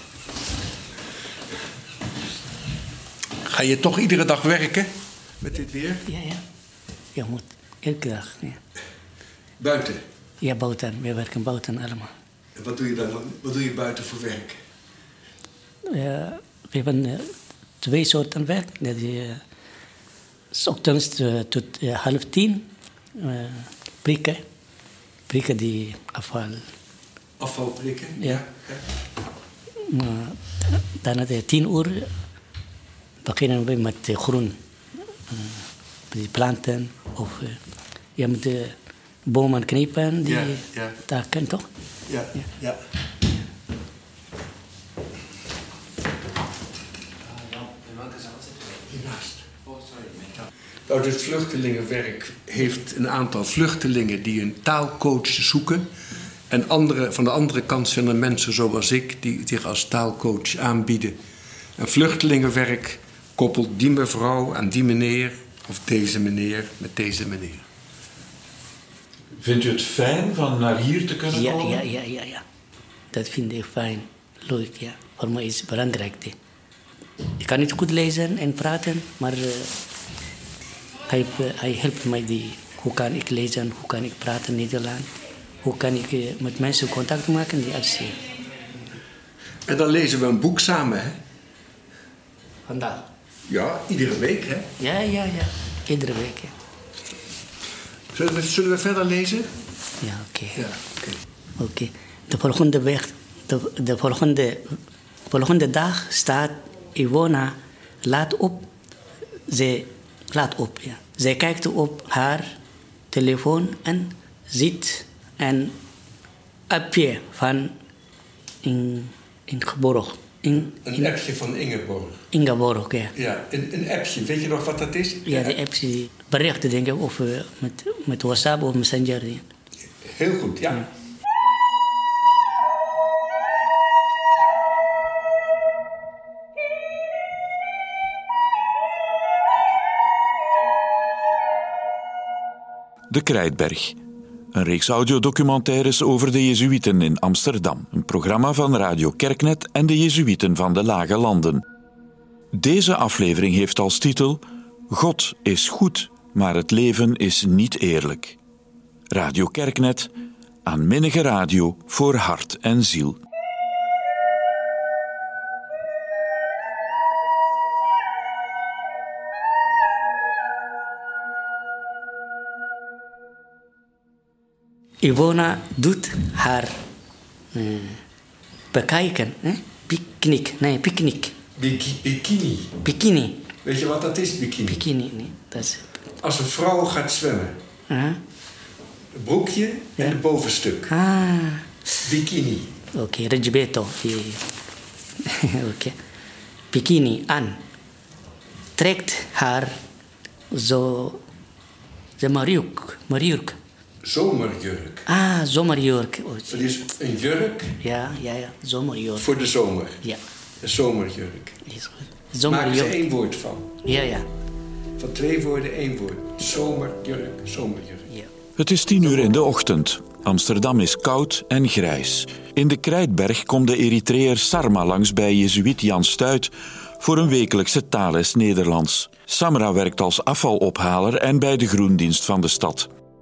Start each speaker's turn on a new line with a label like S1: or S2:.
S1: Ga je toch iedere dag werken met dit weer?
S2: Ja, ja. Je moet elke dag. Ja,
S1: Buiten.
S2: ja buiten. We werken buiten allemaal.
S1: En wat doe je dan? Wat doe je buiten voor werk?
S2: Ja, we hebben eh, twee soorten werk. Dat is, eh, ochtends eh, tot half tien. prikken. Prikken die afval.
S1: Afval prikken?
S2: Ja. Maar dan at tien uur beginnen we met groen. Eh, die planten. Of eh, je moet de bomen knippen. Die
S1: Ja, ja.
S2: toch?
S1: Ja, ja. Nou, dit vluchtelingenwerk heeft een aantal vluchtelingen die een taalcoach zoeken. En andere, van de andere kant zijn er mensen zoals ik die zich als taalcoach aanbieden. En vluchtelingenwerk koppelt die mevrouw aan die meneer of deze meneer met deze meneer.
S3: Vindt u het fijn van naar hier te kunnen
S2: Ja,
S3: komen?
S2: ja, ja, ja, ja. Dat vind ik fijn. Leuk, ja. Voor mij is het belangrijk. Ik kan niet goed lezen en praten, maar eh, hij, eh, hij helpt mij. Die, hoe kan ik lezen, hoe kan ik praten Nederland, hoe kan ik eh, met mensen contact maken die zien.
S1: En dan lezen we een boek samen, hè?
S2: Vandaag.
S1: Ja, iedere week, hè?
S2: Ja, ja, ja. Iedere week. Ja,
S1: Zullen we, zullen we verder lezen?
S2: ja oké.
S1: Ja, oké.
S2: Oké. De volgende weg, de, de volgende, volgende dag staat Ivona laat op. Ze laat op, ja. Zij kijkt op haar telefoon en ziet een appje van in, Ingeborg. In,
S1: Een appje van Ingeborg.
S2: Ingeborg, ja.
S1: Ja, een, een appje. Weet je nog wat dat is?
S2: Ja, de appje, berichten denk ik, of met, met WhatsApp of Messenger.
S1: Heel goed, ja.
S3: De Krijtberg. Een reeks audiodocumentaires over de Jezuïeten in Amsterdam. Een programma van Radio Kerknet en de Jezuïeten van de Lage Landen. Deze aflevering heeft als titel God is goed, maar het leven is niet eerlijk. Radio Kerknet, aanminnige radio voor hart en ziel.
S2: Ivona doet haar eh, bekijken. hè? Picknick. Nee, picknick.
S1: Biki- bikini.
S2: Bikini.
S1: Weet je wat dat is, bikini?
S2: Bikini, nee. Dat is...
S1: Als een vrouw gaat zwemmen.
S2: Ah,
S1: Het broekje en het bovenstuk.
S2: ah.
S1: Bikini.
S2: oké. Regbeto. Die- oké. Bikini aan. Trekt haar zo... De mariuk. Mariuk.
S1: Zomerjurk.
S2: Ah, zomerjurk. Oh,
S1: Dat is een jurk
S2: Ja, ja, ja. Zomerjurk.
S1: voor de zomer.
S2: Ja,
S1: Een zomerjurk.
S2: is goed.
S1: Maak er
S2: Zomerjurk.
S1: één woord van.
S2: Ja, ja.
S1: Van twee woorden één woord. Zomerjurk, zomerjurk.
S2: ja.
S3: Het is tien uur in de ochtend. Amsterdam is koud en grijs. In de Krijtberg komt de Eritreër Sarma langs bij Jezuïet Jan Stuit voor een wekelijkse taalles Nederlands. Samra werkt als afvalophaler en bij de groendienst van de stad.